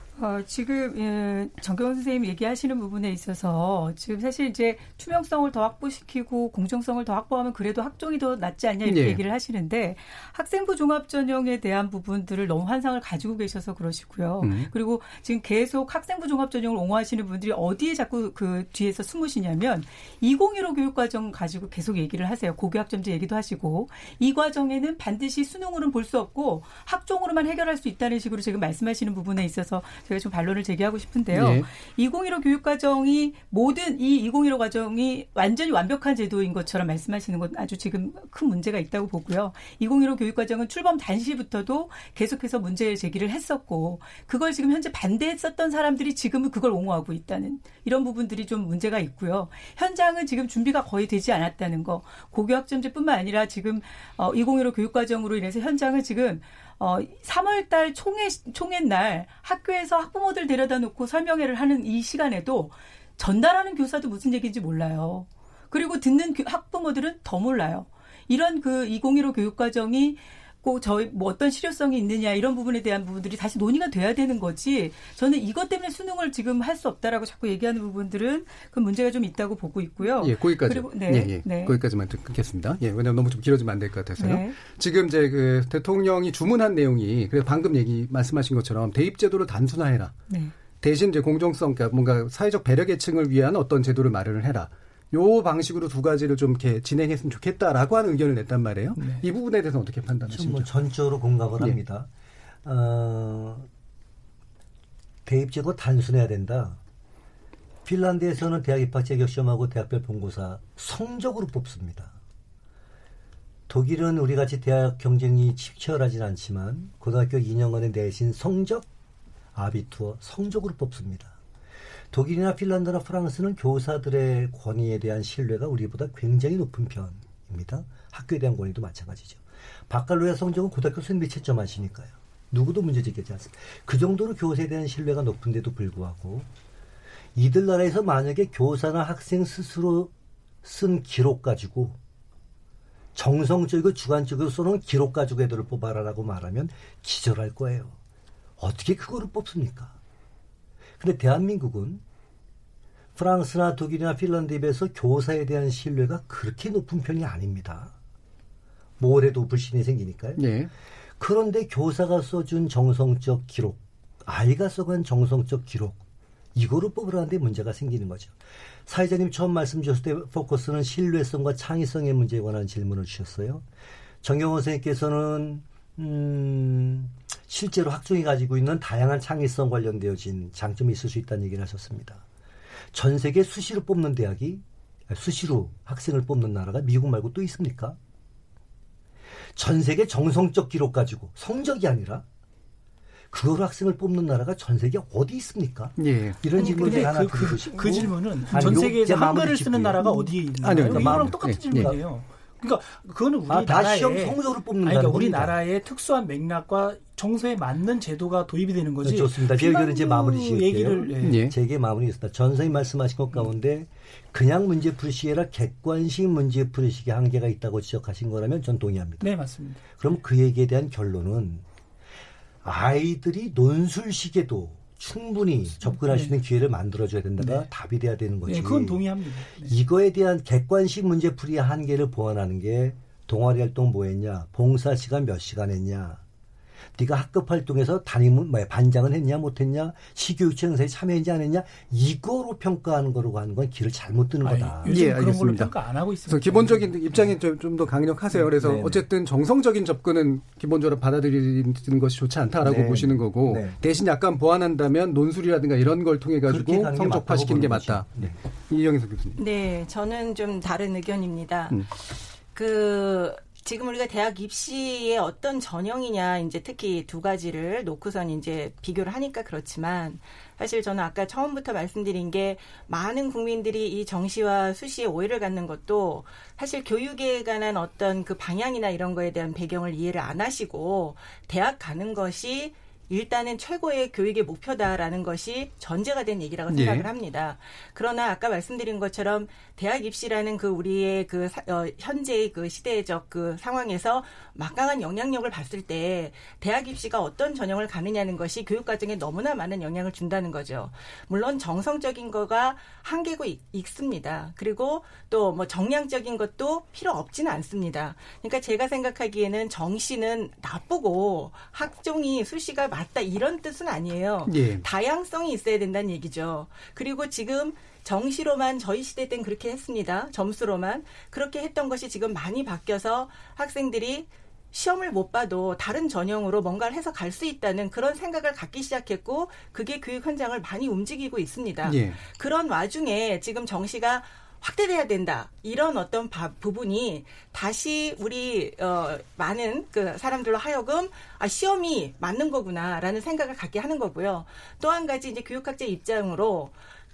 어, 지금 예, 정경원 선생님 얘기하시는 부분에 있어서 지금 사실 이제 투명성을 더 확보시키고 공정성을 더 확보하면 그래도 학종이 더 낫지 않냐 이렇게 예. 얘기를 하시는데 학생부 종합 전형에 대한 부분들을 너무 환상을 가지고 계셔서 그러시고요. 음. 그리고 지금 계속 학생부 종합 전형을 옹호하시는 분들이 어디에 자꾸 그 뒤에서 숨으시냐면 2015 교육과정 가지고 계속 얘기를 하세요. 고교학점제 얘기도 하시고 이 과정에는 반드시 수능으로는 볼 수 없고 학종으로만 해결할 수 있다는 식으로 지금 말씀하시는 부분에 있어서 제가 좀 반론을 제기하고 싶은데요. 네. 2015 교육과정이 모든 이 2015 과정이 완전히 완벽한 제도인 것처럼 말씀하시는 건 아주 지금 큰 문제가 있다고 보고요. 2015 교육과정은 출범 당시부터도 계속해서 문제 제기를 했었고 그걸 지금 현재 반대했었던 사람들이 지금은 그걸 옹호하고 있다는 이런 부분들이 좀 문제가 있고요. 현장은 지금 준비가 거의 되지 않았다는 거. 고교학점제뿐만 아니라 지금 어, 2015 교육과정으로 인해서 현장은 지금 어, 3월 달 총회, 총회 날 학교에서 학부모들 데려다 놓고 설명회를 하는 이 시간에도 전달하는 교사도 무슨 얘기인지 몰라요. 그리고 듣는 학부모들은 더 몰라요. 이런 그 2015 교육과정이 꼭 저희 뭐 어떤 실효성이 있느냐 이런 부분에 대한 부분들이 다시 논의가 돼야 되는 거지. 저는 이것 때문에 수능을 지금 할 수 없다라고 자꾸 얘기하는 부분들은 그 문제가 좀 있다고 보고 있고요. 예, 거기까지. 그리고 네, 예, 예. 네. 거기까지만 끊겠습니다. 예, 왜냐하면 너무 좀 길어지면 안 될 것 같아서요. 네. 지금 이제 그 대통령이 주문한 내용이 그래서 방금 얘기 말씀하신 것처럼 대입 제도를 단순화해라. 네. 대신 이제 공정성, 그러니까 뭔가 사회적 배려 계층을 위한 어떤 제도를 마련을 해라. 요 방식으로 두 가지를 좀 이렇게 진행했으면 좋겠다라고 하는 의견을 냈단 말이에요. 네. 이 부분에 대해서 어떻게 판단하십니까? 뭐 전적으로 공감을 예. 합니다. 어, 대입제도 단순해야 된다. 핀란드에서는 대학 입학 자격 시험하고 대학별 본고사 성적으로 뽑습니다. 독일은 우리 같이 대학 경쟁이 치열하진 않지만 고등학교 2년간의 내신 성적 아비투어 성적으로 뽑습니다. 독일이나 핀란드나 프랑스는 교사들의 권위에 대한 신뢰가 우리보다 굉장히 높은 편입니다. 학교에 대한 권위도 마찬가지죠. 바칼로야 성적은 고등학교 수능 채점 하시니까요. 누구도 문제 제기하지 않습니다. 그 정도로 교사에 대한 신뢰가 높은데도 불구하고 이들 나라에서 만약에 교사나 학생 스스로 쓴 기록 가지고 정성적이고 주관적으로 써놓은 기록 가지고 애들을 뽑아라라고 말하면 기절할 거예요. 어떻게 그거를 뽑습니까? 근데 대한민국은 프랑스나 독일이나 핀란드에 비해서 교사에 대한 신뢰가 그렇게 높은 편이 아닙니다. 뭐래도 불신이 생기니까요. 네. 그런데 교사가 써준 정성적 기록, 아이가 써간 정성적 기록, 이거를 뽑으라는데 문제가 생기는 거죠. 사회자님 처음 말씀 주셨을 때 포커스는 신뢰성과 창의성의 문제에 관한 질문을 주셨어요. 정경원 선생님께서는 음, 실제로 학종이 가지고 있는 다양한 창의성 관련되어진 장점이 있을 수 있다는 얘기를 하셨습니다. 전 세계 수시로 뽑는 대학이 수시로 학생을 뽑는 나라가 미국 말고 또 있습니까? 전 세계 정성적 기록 가지고 성적이 아니라 그거로 학생을 뽑는 나라가 전 세계 어디 있습니까? 예. 이런 질문을 하나 그, 싶고 그 질문은 전 세계에서 한글을 쓰는 나라가 어디 있나요? 아니요, 그러니까 이거랑 똑같은 예. 질문이에요. 그러니까 그거는 우리 아, 나라의 시험 성적으로 뽑는 아니, 그러니까 우리 나라의 특수한 맥락과 정서에 맞는 제도가 도입이 되는 거지. 좋습니다. 제 의견은 이제 마무리 지을게요. 얘기를 예. 제게 마무리 있습니다. 전 선생님 말씀하신 것 가운데 그냥 문제 풀이식이 아니라 객관식 문제 풀이식의 한계가 있다고 지적하신 거라면 전 동의합니다. 네, 맞습니다. 그럼 그 얘기에 대한 결론은 아이들이 논술식에도 충분히 접근할 수 있는 네. 기회를 만들어줘야 된다가 네. 답이 돼야 되는 거지. 네, 그건 동의합니다. 네. 이거에 대한 객관식 문제풀이 한계를 보완하는 게 동아리 활동 뭐 했냐, 봉사 시간 몇 시간 했냐, 네가 학급 활동에서 담임은 뭐야 반장은 했냐 못했냐 시교육청 행사에 참여했냐 안 했냐 이거로 평가하는 거로 가는 건 길을 잘못 드는 거다. 아니, 예, 알겠습니다. 평가 안 하고 있습니다. 기본적인 입장이 좀 더 강력하세요. 그래서 네네. 어쨌든 정성적인 접근은 기본적으로 받아들이는 것이 좋지 않다라고 네. 보시는 거고 네. 대신 약간 보완한다면 논술이라든가 이런 걸 통해 가지고 성적화시키는 게 맞다. 네. 이영희 교수님. 네, 저는 좀 다른 의견입니다. 음. 그 지금 우리가 대학 입시의 어떤 전형이냐 이제 특히 두 가지를 놓고선 이제 비교를 하니까 그렇지만 사실 저는 아까 처음부터 말씀드린 게 많은 국민들이 이 정시와 수시에 오해를 갖는 것도 사실 교육에 관한 어떤 그 방향이나 이런 거에 대한 배경을 이해를 안 하시고 대학 가는 것이 일단은 최고의 교육의 목표다라는 것이 전제가 된 얘기라고 생각을 네. 합니다. 그러나 아까 말씀드린 것처럼 대학 입시라는 그 우리의 그 어, 현재의 그 시대적 그 상황에서 막강한 영향력을 봤을 때 대학 입시가 어떤 전형을 가느냐는 것이 교육 과정에 너무나 많은 영향을 준다는 거죠. 물론 정성적인 거가 한계고 있습니다. 그리고 또 뭐 정량적인 것도 필요 없지는 않습니다. 그러니까 제가 생각하기에는 정시는 나쁘고 학종이 수시가 맞다 이런 뜻은 아니에요. 예. 다양성이 있어야 된다는 얘기죠. 그리고 지금 정시로만 저희 시대 땐 그렇게 했습니다. 점수로만 그렇게 했던 것이 지금 많이 바뀌어서 학생들이 시험을 못 봐도 다른 전형으로 뭔가를 해서 갈 수 있다는 그런 생각을 갖기 시작했고 그게 교육 현장을 많이 움직이고 있습니다. 예. 그런 와중에 지금 정시가 확대돼야 된다. 이런 어떤 바, 부분이 다시 우리 어, 많은 그 사람들로 하여금 아, 시험이 맞는 거구나라는 생각을 갖게 하는 거고요. 또 한 가지 이제 교육학자 입장으로